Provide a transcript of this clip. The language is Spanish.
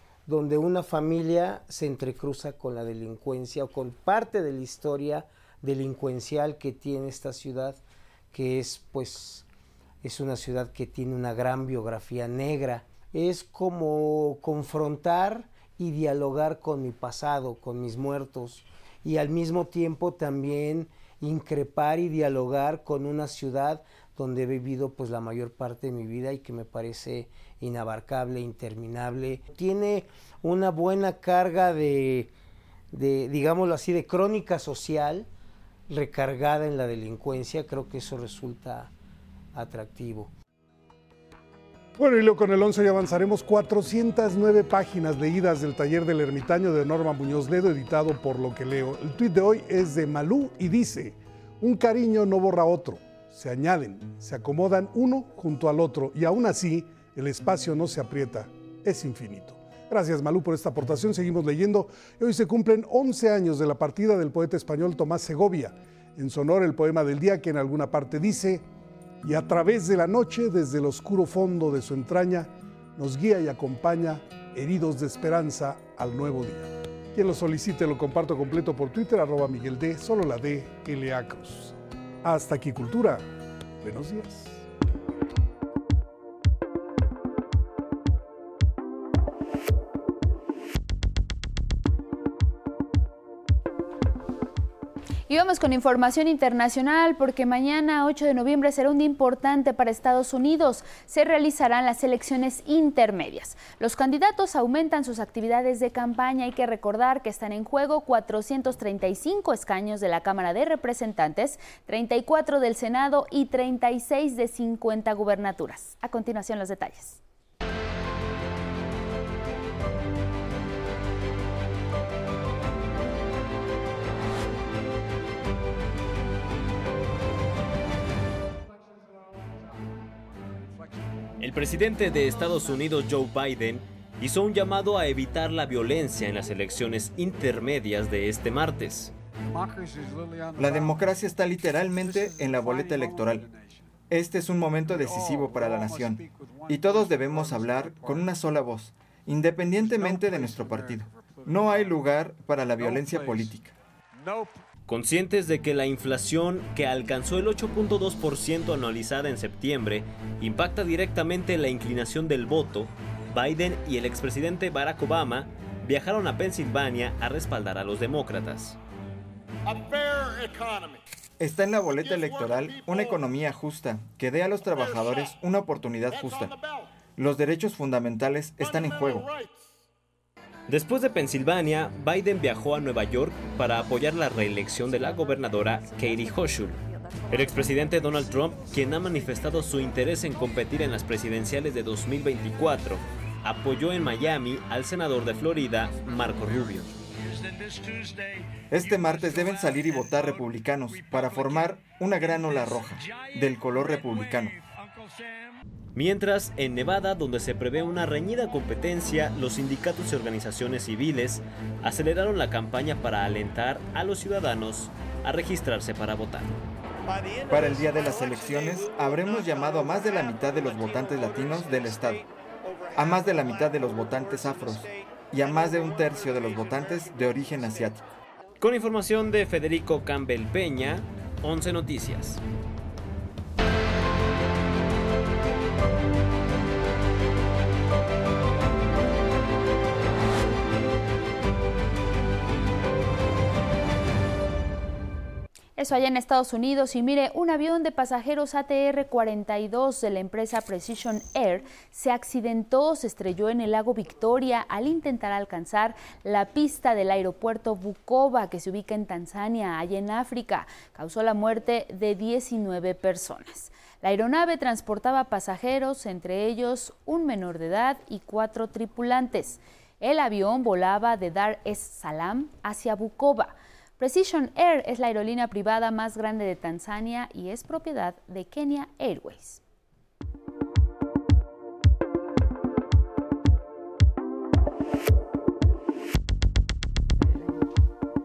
donde una familia se entrecruza con la delincuencia o con parte de la historia delincuencial que tiene esta ciudad, que es pues es una ciudad que tiene una gran biografía negra. Es como confrontar y dialogar con mi pasado, con mis muertos, y al mismo tiempo también increpar y dialogar con una ciudad donde he vivido pues la mayor parte de mi vida y que me parece inabarcable, interminable. Tiene una buena carga de, de digámoslo así, de crónica social recargada en la delincuencia. Creo que eso resulta atractivo. Bueno, y luego con el 11 ya avanzaremos 409 páginas leídas del taller del ermitaño de Norma Muñoz Ledo, editado por Lo que leo. El tuit de hoy es de Malú y dice, un cariño no borra otro, se añaden, se acomodan uno junto al otro y aún así el espacio no se aprieta, es infinito. Gracias Malú por esta aportación, seguimos leyendo. Hoy se cumplen 11 años de la partida del poeta español Tomás Segovia. En sonor el poema del día que en alguna parte dice, y a través de la noche, desde el oscuro fondo de su entraña, nos guía y acompaña, heridos de esperanza, al nuevo día. Quien lo solicite lo comparto completo por Twitter, arroba Miguel D, solo la D, L.A. Cruz. Hasta aquí, Cultura. Buenos días. Y vamos con información internacional porque mañana 8 de noviembre será un día importante para Estados Unidos. Se realizarán las elecciones intermedias. Los candidatos aumentan sus actividades de campaña. Hay que recordar que están en juego 435 escaños de la Cámara de Representantes, 34 del Senado y 36 de 50 gubernaturas. A continuación los detalles. El presidente de Estados Unidos, Joe Biden, hizo un llamado a evitar la violencia en las elecciones intermedias de este martes. La democracia está literalmente en la boleta electoral. Este es un momento decisivo para la nación y todos debemos hablar con una sola voz, independientemente de nuestro partido. No hay lugar para la violencia política. Conscientes de que la inflación, que alcanzó el 8.2% anualizada en septiembre, impacta directamente la inclinación del voto, Biden y el expresidente Barack Obama viajaron a Pensilvania a respaldar a los demócratas. Está en la boleta electoral una economía justa que dé a los trabajadores una oportunidad justa. Los derechos fundamentales están en juego. Después de Pensilvania, Biden viajó a Nueva York para apoyar la reelección de la gobernadora Katie Hochul. El expresidente Donald Trump, quien ha manifestado su interés en competir en las presidenciales de 2024, apoyó en Miami al senador de Florida, Marco Rubio. Este martes deben salir y votar republicanos para formar una gran ola roja del color republicano. Mientras, en Nevada, donde se prevé una reñida competencia, los sindicatos y organizaciones civiles aceleraron la campaña para alentar a los ciudadanos a registrarse para votar. Para el día de las elecciones, habremos llamado a más de la mitad de los votantes latinos del estado, a más de la mitad de los votantes afros y a más de un tercio de los votantes de origen asiático. Con información de Federico Campbell Peña, 11 Noticias. Eso allá en Estados Unidos y mire, un avión de pasajeros ATR-42 de la empresa Precision Air se accidentó, se estrelló en el lago Victoria al intentar alcanzar la pista del aeropuerto Bukoba que se ubica en Tanzania, allá en África. Causó la muerte de 19 personas. La aeronave transportaba pasajeros, entre ellos un menor de edad y cuatro tripulantes. El avión volaba de Dar es Salaam hacia Bukoba. Precision Air es la aerolínea privada más grande de Tanzania y es propiedad de Kenya Airways.